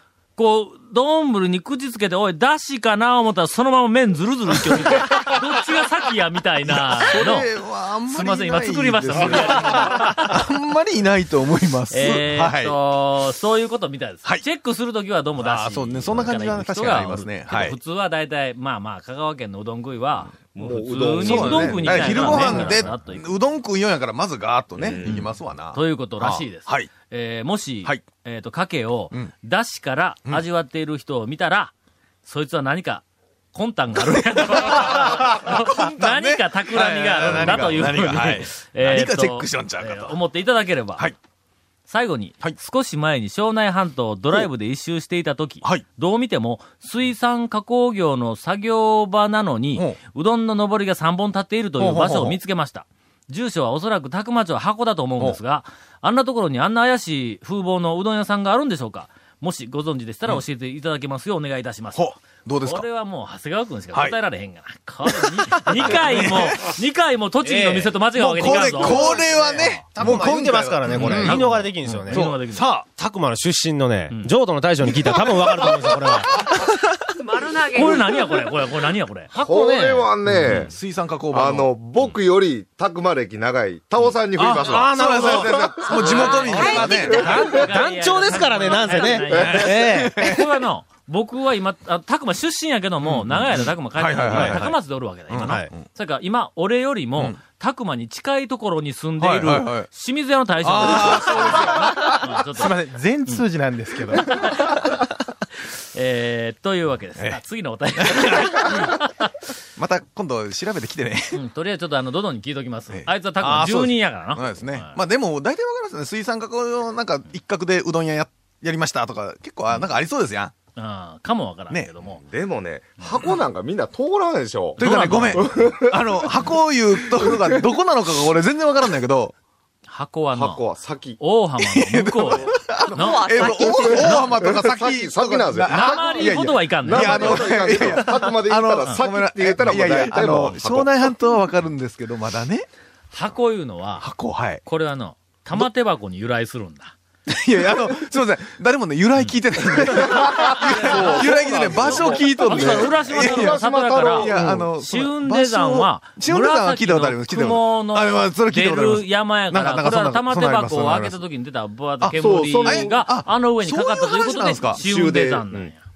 こう、丼に口つけて、おい、だしかな思ったら、そのまま麺ずるずるいってどっちが先や、みたいなの。それはあんまりすいません、今作りました。いないですあんまりいないと思います。えーっと、はい。そういうことみたいです。チェックするときはどうもだし。あーそうねそんな感じは確かにありますね人がはい普通は大体、まあまあ、香川県のうどん食いは、もう普通そうにうどん食いに行きたいだなから昼ご麺飯からガッと行くで、うどん食いようやから、まずガーッとね、いきますわな。ということらしいです。あはい。えーもし、えっ、と、かけを、だしから味わっている人を見たら、そいつは何か、魂胆 があるんやと何か企みがあるんだというふうに、はいはいはい何か何かはいえーと何かチェックしよんちゃうかとえー思っていただければ。最後に、少し前に庄内半島をドライブで一周していた時、どう見ても水産加工業の作業場なのに、うどんの上りが3本立っているという場所を見つけました。住所はおそらく宅間町箱だと思うんですが、あんなところにあんな怪しい風貌のうどん屋さんがあるんでしょうかもしご存知でしたら教えていただけますようお願いいたします。どうですかこれはもう長谷川君しか答えられへんがな。これ2回も、二回も栃木の店と間違うわけにいかんぞ。もうこれこれはね、もう混んでますからね、これ。うん言い逃れできんですよね。言い逃れできんさあ、たくまの出身のね、浄土の大将に聞いたら多分わかると思うんで すよ、これは。 丸投げ。これ何やこれこれこれ何やこれこれはね、水産加工あの、僕より、たくま歴長い、タオさんに振りますわ。ああなるほどもう地元民だね団長ですからね、なんせね。ええこれはの、僕は今、あ拓磨出身やけども、長い間拓磨帰ってたはいはいはいかはいら、高松でおるわけだ、今は。ないそれから今、俺よりも、拓磨に近いところに住んでいるはいはいはい、清水屋の大将がいるうんちょすいっとません、全通じなんですけど。えーというわけです。次のお便り。また今度調べてきてね。うんとりあえずちょっとあの、ドドンに聞いときますええ。あいつは拓磨住人やから な。そうですね。まあでも、大体わかりますよね。水産加工のなんか一角でうどん屋や、やりましたとか、結構、あなんかありそうですやうんかもわからんけども。でもね、箱なんかみんな通らないでしょん。。というかね、ごめん。 あの、箱を言うところがどこなのかが俺全然わからんないけど。箱はの、箱は先。大浜の向こ う。なえ、もう、お大浜とか先、先先なんですよ。鉛ほどはいかんね。いや、あの、あくまで言ったら、先って言ったらいもうやい大、やあ体もの、う庄箱。内半島はわかるんですけど、まだね。箱いうのは、箱、はい。これはの、玉手箱に由来するんだ。いやいや、あの、すいません。誰もね、由来聞いてないんで。由来聞いてない。場所聞いとんね。あ浦島太郎の里だかいや、あら、の、紫雲出山は、紫雲出山は聞いたことあります。聞いたことありますあまあそれ聞出いたことありまする山やか、なんからなんこれかそはんな玉手箱を開けた時に出た、ぶわっと煙が、あの上にかかったということで、紫雲出山なんや。